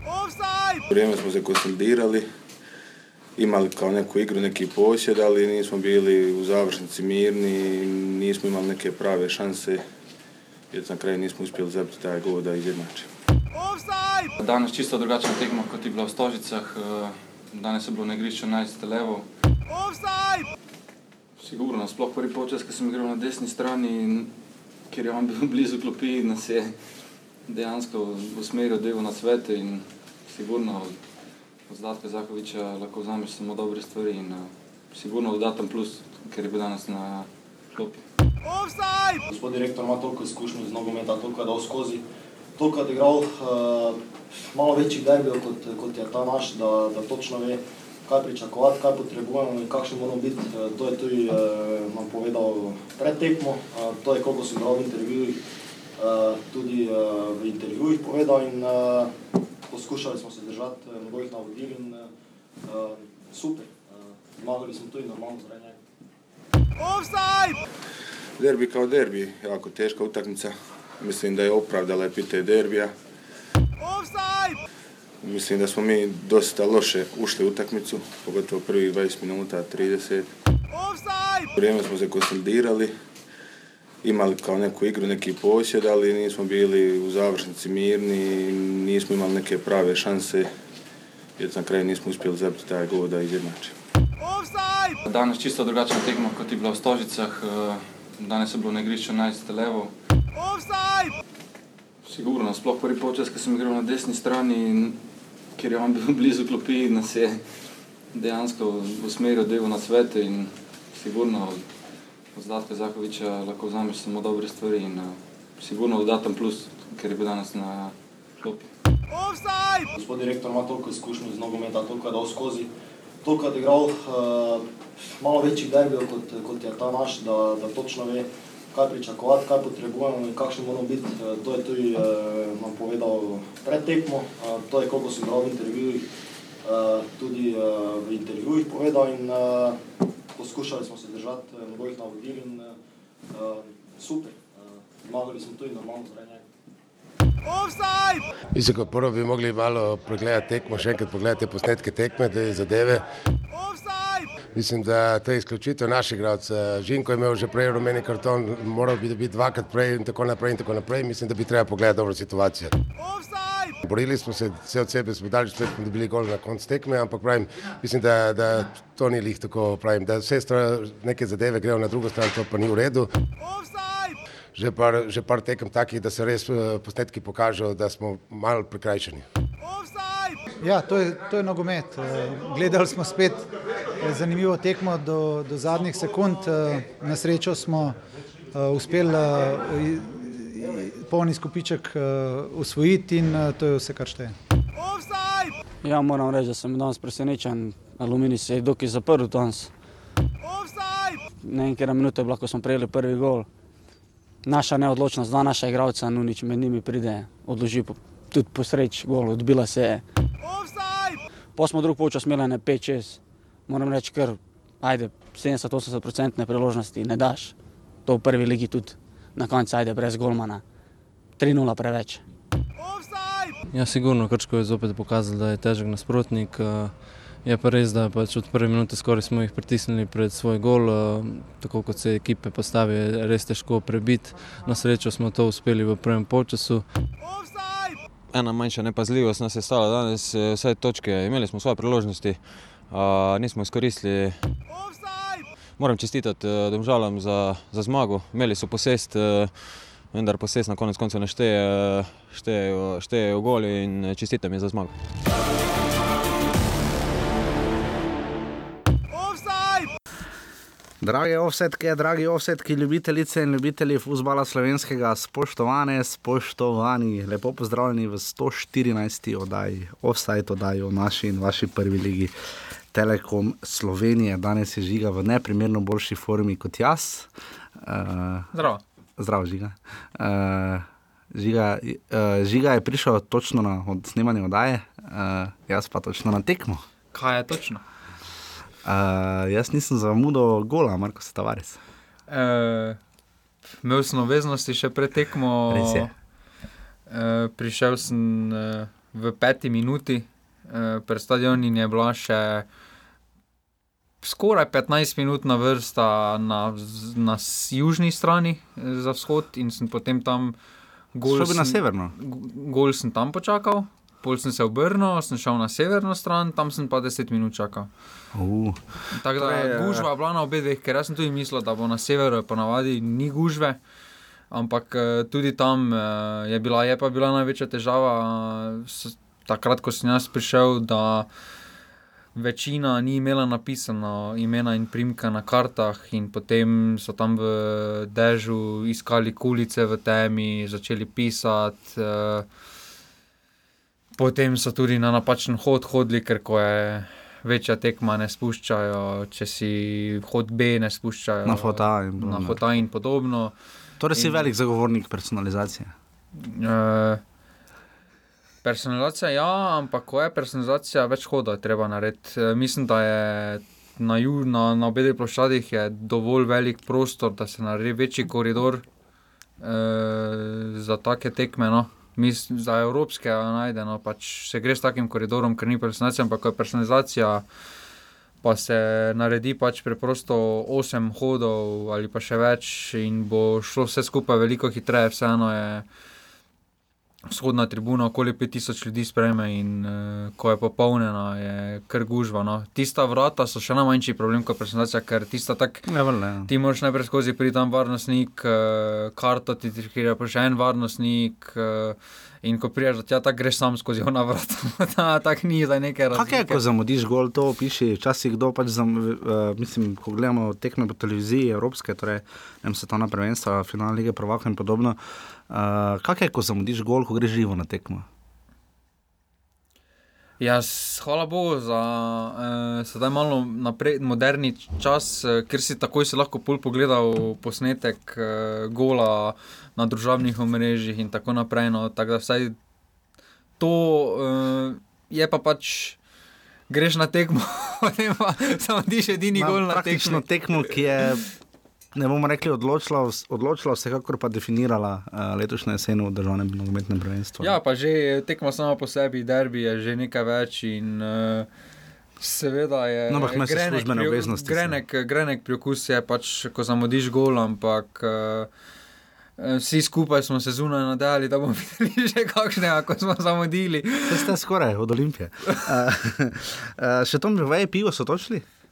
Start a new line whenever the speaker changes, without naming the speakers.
Vrijeme smo se konsolidirali, imali kao neku igru, neki posjed, ali nismo bili u završnici mirni, nismo imali neke prave šanse, jer na kraju nismo uspjeli zabiti taj gol da izjednačimo.
Danes čisto drugačna tekma, kot je bila v Stožicah. Danes je bilo na igrišču 11 levo. Sigurno, sploh prvi polčas, ko sem igral na desni strani, ker je on bil blizu klopi, nas je dejansko usmeril devo na svete in sigurno od Zlatka Zahovića lahko vzameš samo dobre stvari in sigurno dodaten plus, ker je bil danes na klopi.
Gospod direktor ima toliko izkušenj z nogometa, toliko je dal skozi, toliko je odigral uh, malo večjih derbijev, kot, kot je ta naš, da, da točno ve, kaj pričakovati, kaj potrebujemo in kakšni moramo biti. Uh, to je tudi uh, nam povedal pred tekmo, uh, to je koliko sem bral v intervjujih, uh, tudi uh, v intervjujih povedal in uh, poskušali smo se držati uh, njegovih navodil in uh, super. Zmagali smo tudi normalno zaradi njega.
Derbi kao derbi, jako teška utakmica, mislim da je opravdala epitet derbija. Mislim da smo mi dosta loše ušli u utakmicu, pogotovo prvih 20 minuta, 30. Vrijeme smo se konsolidirali, imali kao neku igru, neki posjed, ali nismo bili u završnici mirni, nismo imali neke prave šanse, jer na kraju nismo uspjeli zabiti taj gol da izjednačimo.
Danes čisto drugačna tekma, kot je bila v Stožicah. Danes je bilo na igrišču 11 levo. Sigurno, sploh prvi počas, ko sem igral na desni strani, ker je on bil blizu klopi, nas je dejansko usmeril delo na svet in sigurno od Zlatka Zahoviča lahko vzameš samo dobre stvari in uh, sigurno dodaten plus, ker je bil danes na klopi.
Gospod direktor ima toliko izkušenj z nogometa, toliko je dal skozi, toliko je igral uh, malo večjih derbijev kot, kot je ta naš, da, da točno ve, kaj pričakovati, kaj potrebujemo in kakšni moramo biti. Uh, to je tudi uh, nam povedal pred tekmo, uh, to je koliko sem igral v intervjujih, uh, tudi uh, v intervjujih povedal in uh, poskušali smo se držati njegovih navodil in uh, super. Zmagali uh, smo tudi normalno zraven.
Mislim, kot prvo bi mogli malo pregledati tekmo, še enkrat pogledati posnetke tekme, te zadeve. Mislim, da to je izključitev naših igralcev. Žinko je imel že prej rumeni karton, moral bi biti dvakrat prej in tako naprej in tako naprej. Mislim, da bi treba pogledati dobro situacijo. Borili smo se, vse od sebe smo dali, spet smo dobili gol na koncu tekme, ampak pravim, mislim, da, da to ni lih tako pravim, da vse stvari, neke zadeve grejo na drugo stran, to pa ni v redu. Že par, že par tekem takih, da se res posnetki pokažejo, da smo malo prikrajšani.
Ja, to je, to je nogomet. Gledali smo spet zanimivo tekmo do, do zadnjih sekund. Na srečo smo uspeli polni skupiček usvojiti in to je vse, kar šteje.
Ja, moram reči, da sem danes presenečen. Aluminij se je dokaj zaprl danes. Ne vem, kera minuta je bila, ko smo prejeli prvi gol. Naša neodločnost, dva naša igralca, Nunič med njimi pride, odloži po, tudi posreč gol, odbila se je. Pa smo drug polčas imeli na 5-6. Moram reči, ker ajde 70-80% priložnosti ne daš. To v prvi ligi tudi na koncu ajde brez golmana. 3-0 preveč.
Ja, sigurno, Krško je zopet pokazal, da je težek nasprotnik. Je pa res, da pač od prve minute skoraj smo jih pritisnili pred svoj gol. Tako kot se ekipe postavi, je res težko prebiti. Na srečo smo to uspeli v prvem polčasu.
Ena manjša nepazljivost nas je stala danes, vse točke, imeli smo svoje priložnosti, nismo izkoristili. Moram čestitati domžalam za, za zmago, imeli so posest, vendar posest na konec koncev ne šteje, štejejo, štejejo goli in čestitam je za zmago.
Dragi offsetki, dragi offsetki, ljubitelice in ljubitelji futbola slovenskega, spoštovane, spoštovani, lepo pozdravljeni v 114. oddaji, offside oddaji v naši in vaši prvi ligi Telekom Slovenije. Danes je žiga v neprimerno boljši formi kot jaz. Uh,
zdravo.
Zdravo, žiga. Uh, žiga, uh, žiga je prišel točno na od snemanje oddaje, uh, jaz pa točno na tekmo.
Kaj je točno?
Uh, jaz nisem zamudil gola, Marko Stavares.
Uh, imel sem obveznosti še pred tekmo. Uh, prišel sem uh, v peti minuti, uh, pred stadionom je bila še skoraj 15 minut na vrsta na, na južni strani za vzhod in sem potem tam
gol. Bi na severno.
Gol sem tam počakal. Pol sem se obrnil, sem šel na severno stran, tam sem pa 10 minut čakal.
Uh,
Tako da je gužva bila na obeh, ker jaz sem tudi mislil, da bo na severu ponavadi ni gužve. Ampak tudi tam je bila, je pa bila največja težava, takrat, ko sem jaz prišel, da večina ni imela napisano imena in primka na kartah, in potem so tam v dežju iskali kulice v temi, začeli pisati. Potem so tudi na napačen hod hodili, ker ko je večja tekma, ne spuščajo, če si hod B, ne spuščajo
na fota in,
na fota in podobno.
Torej, si in, velik zagovornik personalizacije.
Uh, personalizacija, ja, ampak ko je personalizacija, več hoda je treba narediti. Uh, mislim, da je na, ju, na, na obeh ploščadih dovolj velik prostor, da se naredi večji koridor uh, za take tekme. No. Mislim, za evropske najdemo, pač se gre s takim koridorom, ker ni personalizacija, ampak ko je personalizacija, pa se naredi pač preprosto osem hodov ali pa še več, in bo šlo vse skupaj veliko hitreje, vseeno je vzhodna tribuna, okoli 5000 ljudi sprejme in uh, ko je popolnjena, je kar gužva. No. Tista vrata so še najmanjši problem kot presentacija, ker tista tak.
Ja, ja.
Ti moraš najprej skozi priti tam varnostnik, uh, karto ti trikira, pa še en varnostnik. Uh, In ko priješ, da ti greš sam skozi ona vrata, tako ni za nekaj razumeti.
Kaj je, ko zamudiš gol, to piši, včasih kdo pač, zam, uh, mislim, ko gledamo tekme po televiziji, evropske, torej, ne vem, svetovna prvenstva, finale lige prvaka in podobno. Uh, Uh, kaj je, ko zamudiš gol, ko greš živo na tekmo?
Ja, hvala Bogu za eh, sedaj malo naprej, moderni čas, eh, ker si takoj si lahko pol pogledal posnetek eh, gola na družabnih omrežjih in tako naprej. No, tak da vsaj to eh, je pa pač. Greš na tekmo, samo ti še edini gol na tekmo.
tekmo, ki je ne bomo rekli odločila, odločila vsekakor pa definirala uh, letošnjo jesen v državnem nogometnem prvenstvu.
Ja, pa že tekmo samo po sebi, derbi je že nekaj več in uh, seveda je.
No, ampak imaš službene obveznosti.
Grenek, grenek pri okusu je pač, ko zamudiš gol, ampak. Uh, Vsi skupaj smo se zunaj nadejali, da bomo videli že kakšne, ako smo zamudili.
Ste skoraj od Olimpije. uh, uh, še to mi veje pivo so točili?